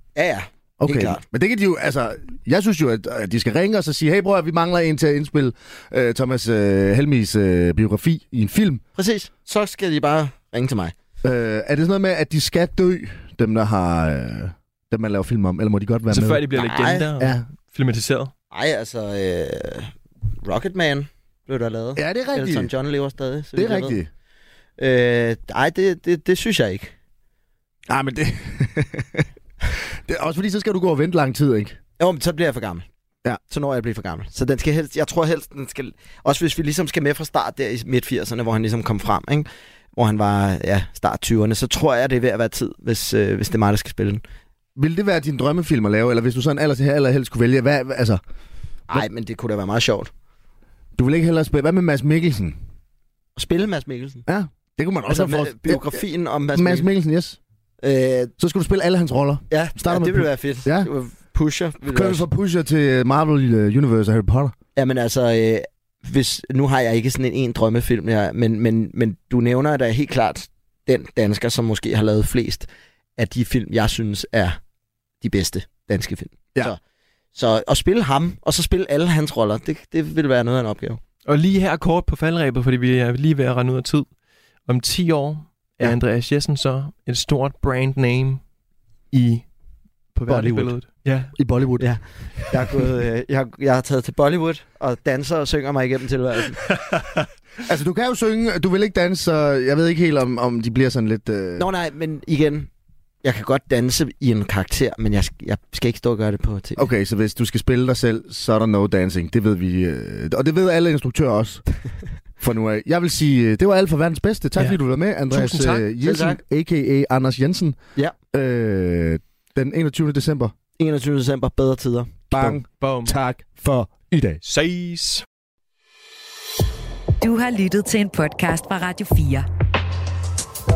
ja, ja. Okay, klart. men det kan de jo, altså, jeg synes jo, at at de skal ringe os og sige, hey bror, vi mangler en til at indspille øh, Thomas øh, Helmis øh, biografi i en film. Præcis. Så skal de bare ringe til mig. Øh, er det sådan noget med, at de skal dø, dem der har, øh, dem man laver film om, eller må de godt være Så med? før de bliver Nej. legender og Ja. filmatiseret. Ej, altså, øh, Rocketman blev der lavet. ja, det er rigtigt. Elton John lever stadig. Så Det vidt er jeg ved. rigtigt. Øh, ej, det, det, det synes jeg ikke. Nej, Ah, men det... det er også fordi, så skal du gå og vente lang tid, ikke? Jo, men så bliver jeg for gammel. Ja. Så når jeg bliver for gammel. Så den skal helst, jeg tror helst, den skal... Også hvis vi ligesom skal med fra start der i midt-80'erne, hvor han ligesom kom frem, ikke? hvor han var ja, start 20'erne, så tror jeg, det er ved at være tid, hvis, øh, hvis det er mig, der skal spille den. Vil det være din drømmefilm at lave, eller hvis du sådan aller, aller helst kunne vælge, hvad, hvad- altså, Nej, men det kunne da være meget sjovt. du vil ikke hellere spille, hvad med Mads Mikkelsen? At spille Mads Mikkelsen. Ja, det kunne man også Altså have med, forst- biografien om Mads Mads, Mikkelsen. Mads Mikkelsen. Mikkelsen, yes. Øh, Så skal du spille alle hans roller. ja, Starter ja, med det ville Pu- være fedt. Ja. Pusher. ville Kører vi også- fra Pusher til Marvel øh, Universe og Harry Potter? Jamen altså, øh, hvis, nu har jeg ikke sådan en, en drømmefilm, jeg, men, men, men du nævner da helt klart den dansker, som måske har lavet flest af de film, jeg synes er de bedste danske film. Ja. Så, så at spille ham, og så spille alle hans roller, det, det vil være noget af en opgave. Og lige her kort på faldrebet, fordi vi er lige ved at rende ud af tid. Om 10 år er ja. Andreas Jessen så et stort brand name i på Bollywood. verdensbilledet. Ja. I Bollywood. Ja. Jeg, er gået, øh, jeg, jeg har taget til Bollywood og danser og synger mig igennem tilværelsen. Altså, du kan jo synge, du vil ikke danse, så jeg ved ikke helt, om, om de bliver sådan lidt... Øh... Nå nej, men igen, jeg kan godt danse i en karakter, men jeg, sk- jeg skal ikke stå og gøre det på tv. Okay, så hvis du skal spille dig selv, så er der no dancing. Det ved vi. Øh... Og det ved alle instruktører også. For nu af. Jeg vil sige, øh, det var alt for verdens bedste. Tak Ja. ja. fordi du var med, Andreas Tusind tak. øh, Selv Jensen, tak. a.k.a. Anders Jensen. Ja. Øh, den 21. december. 21. december, bedre tider. Bang. Boom. Tak for i dag. Ses. Du har lyttet til en podcast fra Radio 4.